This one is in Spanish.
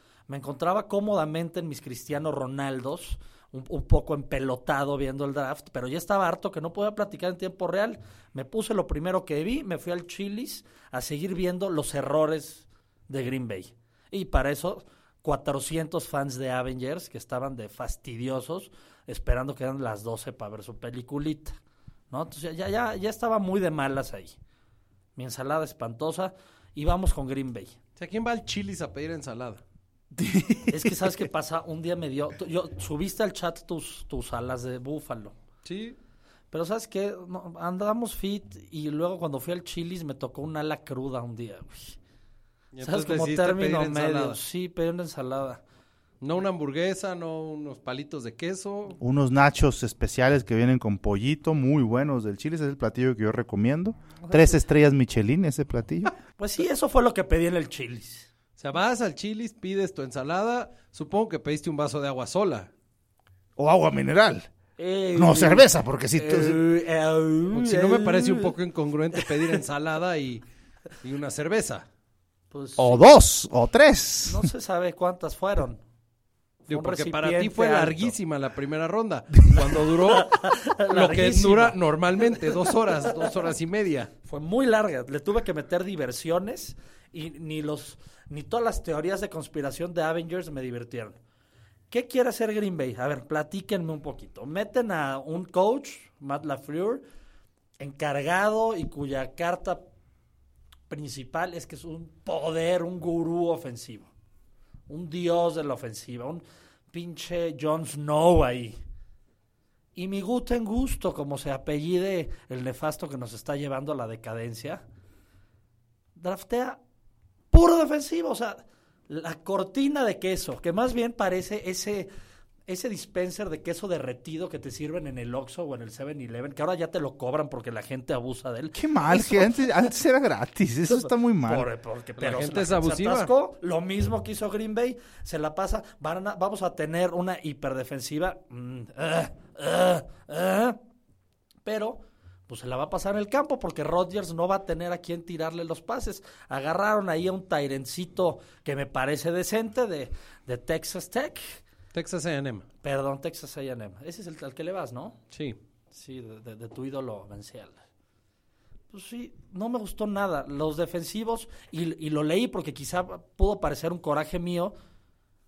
Me encontraba cómodamente en mis Cristiano Ronaldos, un, un poco empelotado viendo el draft, pero ya estaba harto que no podía platicar en tiempo real. Me puse lo primero que vi, me fui al Chili's a seguir viendo los errores de Green Bay. Y para eso, 400 fans de Avengers que estaban de fastidiosos esperando que eran las 12 para ver su peliculita. ¿no? Entonces ya, ya, ya estaba muy de malas ahí. Mi ensalada espantosa y vamos con Green Bay. O sea, ¿quién va al Chili's a pedir ensalada? Es que, ¿sabes qué pasa? Un día me dio... Yo, subiste al chat tus, tus alas de búfalo. Sí. Pero ¿sabes qué? No, andamos fit y luego cuando fui al Chili's me tocó un ala cruda un día. güey. Y Como término medio. ensalada. Sí, pedí una ensalada. No una hamburguesa, no unos palitos de queso. Unos nachos especiales que vienen con pollito, muy buenos del Chile. Ese es el platillo que yo recomiendo. Tres estrellas Michelin ese platillo. Pues sí, eso fue lo que pedí en el Chili's. O sea, vas al Chili's, pides tu ensalada. Supongo que pediste un vaso de agua sola. O agua mineral. Eh, No, cerveza, porque si tú- eh, eh, Porque si no me eh, parece un poco incongruente pedir ensalada y, y una cerveza. Pues, O sí. dos, o tres. No se sabe cuántas fueron. Fue Digo, un porque para ti fue alto. larguísima la primera ronda. Cuando duró lo que dura normalmente, dos horas, dos horas y media. Fue muy larga. Le tuve que meter diversiones y ni los ni todas las teorías de conspiración de Avengers me divirtieron. ¿Qué quiere hacer Green Bay? A ver, platíquenme un poquito. Meten a un coach, Matt LaFleur, encargado y cuya carta principal es que es un poder, un gurú ofensivo. Un dios de la ofensiva, un pinche Jon Snow ahí. Y mi Guten Gusto, como se apellide el nefasto que nos está llevando a la decadencia, draftea puro defensivo, o sea, la cortina de queso, que más bien parece ese, ese dispenser de queso derretido que te sirven en el Oxxo o en el 7-Eleven, que ahora ya te lo cobran porque la gente abusa de él. Qué mal, Eso- que antes, antes era gratis. Eso está muy mal. por- porque, La gente la es se abusiva. atascó, lo mismo que hizo Green Bay, se la pasa, van a- vamos a tener una hiperdefensiva, mm, ah, ah, ah, pero pues se la va a pasar en el campo porque Rodgers no va a tener a quien tirarle los pases. Agarraron ahí a un Tyrencito que me parece decente de, de Texas Tech. Texas A&M. Perdón, Texas A&M. Ese es el al que le vas, ¿no? Sí. Sí, de, de- de tu ídolo Vencial. Pues sí, no me gustó nada. Los defensivos, y, y lo leí porque quizá pudo parecer un coraje mío,